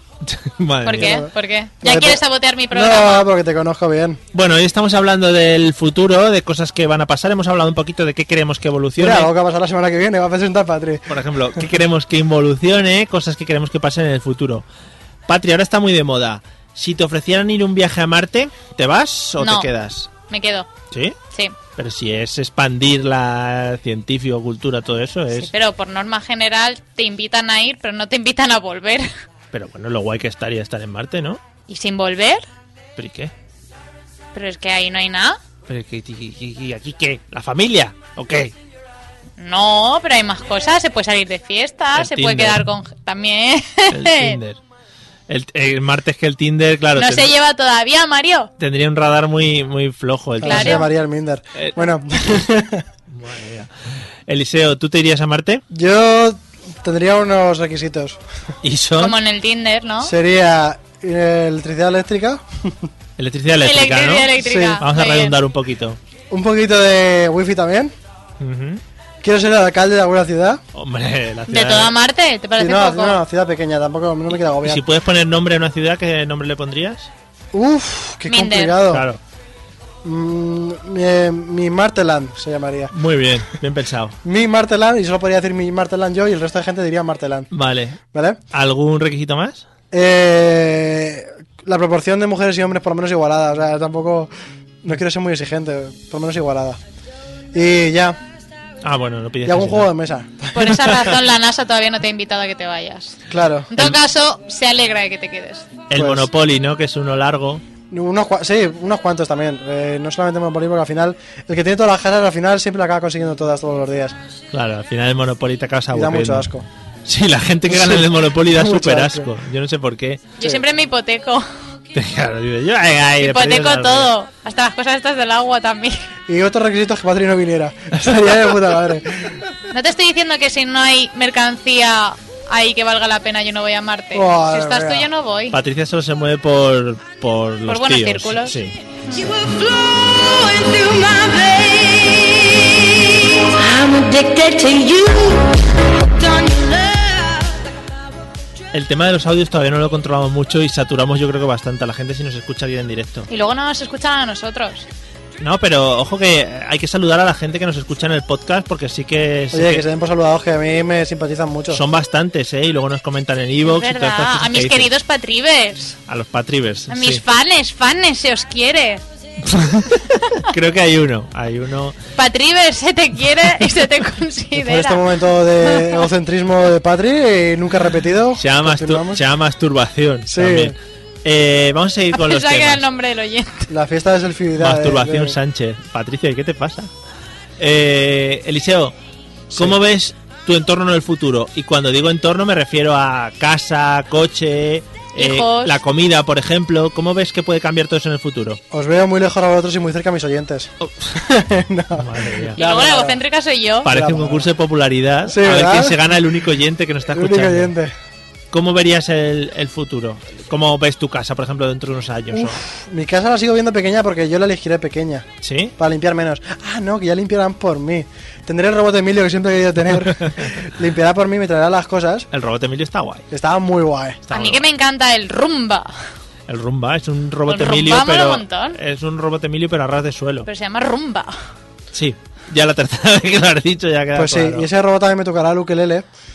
Madre ¿Por mía. qué? ¿Por qué? ¿Ya Vale, quieres pero- sabotear mi programa? No, porque te conozco bien. Bueno, hoy estamos hablando del futuro, de cosas que van a pasar. Hemos hablado un poquito de qué queremos que evolucione. Mira, algo que va a pasar la semana que viene, va a presentar Patrick. Por ejemplo, qué queremos que involucione, cosas que queremos que pasen en el futuro. Patria, ahora está muy de moda. Si te ofrecieran ir un viaje a Marte, ¿te vas o No. te quedas? Me quedo, ¿Sí? sí. Pero si es expandir la científico, cultura, todo eso Sí, es... Pero por norma general te invitan a ir, pero no te invitan a volver. Pero bueno, lo guay que estaría estar en Marte, ¿no? ¿Y sin volver? ¿Pero y qué? Pero es que ahí no hay nada. ¿Pero y qué- y- y- y aquí qué? ¿La familia? ¿O qué? No, pero hay más cosas. Se puede salir de fiesta, El se puede Tinder. quedar con... También. El Tinder. El, el martes que el Tinder, claro, no ten- se lleva todavía, Mario. tendría un radar muy, muy flojo. El Ahora se Claro. llamaría el Minder. Eh. Bueno, Tinder. Madre mía. Eliseo, ¿tú te irías a Marte? yo tendría unos requisitos. Y son Como en el Tinder, ¿no? Sería eh, electricidad eléctrica, electricidad eléctrica, ¿no? Electricidad eléctrica. Sí. Vamos a Muy bien. redundar un poquito. un poquito de wifi también. Ujú. Quiero ser el alcalde de alguna ciudad. Hombre, la De ciudad... toda Marte, ¿te Si parece no, poco? no, ciudad pequeña, tampoco no me quiero ¿Y agobiar. si puedes poner nombre a una ciudad, ¿qué nombre le pondrías? Uf, qué Minder. complicado. Claro. Mm, mi, eh, mi Marteland se llamaría. Muy bien, bien pensado. Mi Marteland, y solo podría decir mi Marteland yo y el resto de gente diría Marteland. Vale. ¿Vale? ¿Algún requisito más? Eh, la proporción de mujeres y hombres por lo menos igualada. O sea, tampoco... No quiero ser muy exigente, por lo menos igualada. Y ya. Ah, bueno, no pides. Y algún casi juego de nada. mesa. Por esa razón la NASA todavía no te ha invitado a que te vayas. Claro. En todo caso, se alegra de que te quedes. El Pues- Monopoly, ¿no? Que es uno largo. Unos cua- sí, unos cuantos también. Eh, no solamente Monopoly, porque al final... El que tiene todas las casas, al final siempre la acaba consiguiendo todas todos los días. Claro, al final el Monopoly te acabas Y da aburriendo. mucho asco. Sí, la gente que gana en el Monopoly da Mucho súper asco. asco. Yo no sé por qué. Yo siempre me hipoteco. Claro, digo, yo, ay, ay, de perdido hipoteco salgo. todo. Hasta las cosas estas del agua también. Y otro requisito es que Patri no viniera. Estaría de puta madre. No te estoy diciendo que si no hay mercancía ahí que valga la pena, yo no voy a Marte. Madre si estás tú, mía. yo no voy. Patricia solo se mueve por, por los buenos tíos, círculos. Sí. You were flowing through my veins. I'm addicted to you. Don't you love? El tema de los audios todavía no lo controlamos mucho y saturamos yo creo que bastante a la gente si nos escucha bien en directo. Y luego no nos escuchan a nosotros. No, pero ojo que hay que saludar a la gente que nos escucha en el podcast porque sí que, sí Oye, que que se den por saludados, que a mí me simpatizan mucho. son bastantes, ¿eh? Y luego nos comentan en Evox y todas estas ¿Verdad? cosas A que mis dicen. queridos patrivers. A los Patrivers. A mis sí. fans, fans, se os quiere. Creo que hay uno. Hay uno. Patrivers, se te quiere y se te Por este considera. momento de egocentrismo de Patri, eh, nunca repetido. Se llama, mastur- Continuamos. se llama masturbación. Sí. También. Eh, vamos a seguir con los Pensaba que era temas. el nombre del oyente. La fiesta de selfidad. Masturbación Sánchez. Patricia, ¿y ¿qué te pasa? Eh, Eliseo, ¿cómo ves tu entorno en el futuro? Y cuando digo entorno me refiero a casa, coche, eh, Hijos. la comida, por ejemplo. ¿Cómo ves que puede cambiar todo eso en el futuro? Os veo muy lejos a vosotros y muy cerca a mis oyentes. No. Y luego la egocéntrica soy yo. Parece un concurso de popularidad. Sí, a ver ¿verdad? quién se gana el único oyente que nos está El único escuchando. oyente. ¿Cómo verías el, el futuro? ¿Cómo ves tu casa, por ejemplo, dentro de unos años? o- Mi casa la sigo viendo pequeña porque yo la elegiré pequeña. ¿Sí? Para limpiar menos. Ah, no, que ya limpiarán por mí. Tendré el robot de Emilio que siempre he querido tener. Limpiará por mí, me traerá las cosas. El robot Emilio está guay. Estaba muy guay. está A mí muy que me guay. encanta el rumba. El Rumba es un robot El Rumba Emilio, mola pero un montón. es un robot Emilio pero a ras de suelo. Pero se llama rumba. Sí, ya la tercera vez que lo has dicho ya queda Pues sí, claro. y ese robot también me tocará el ukelele.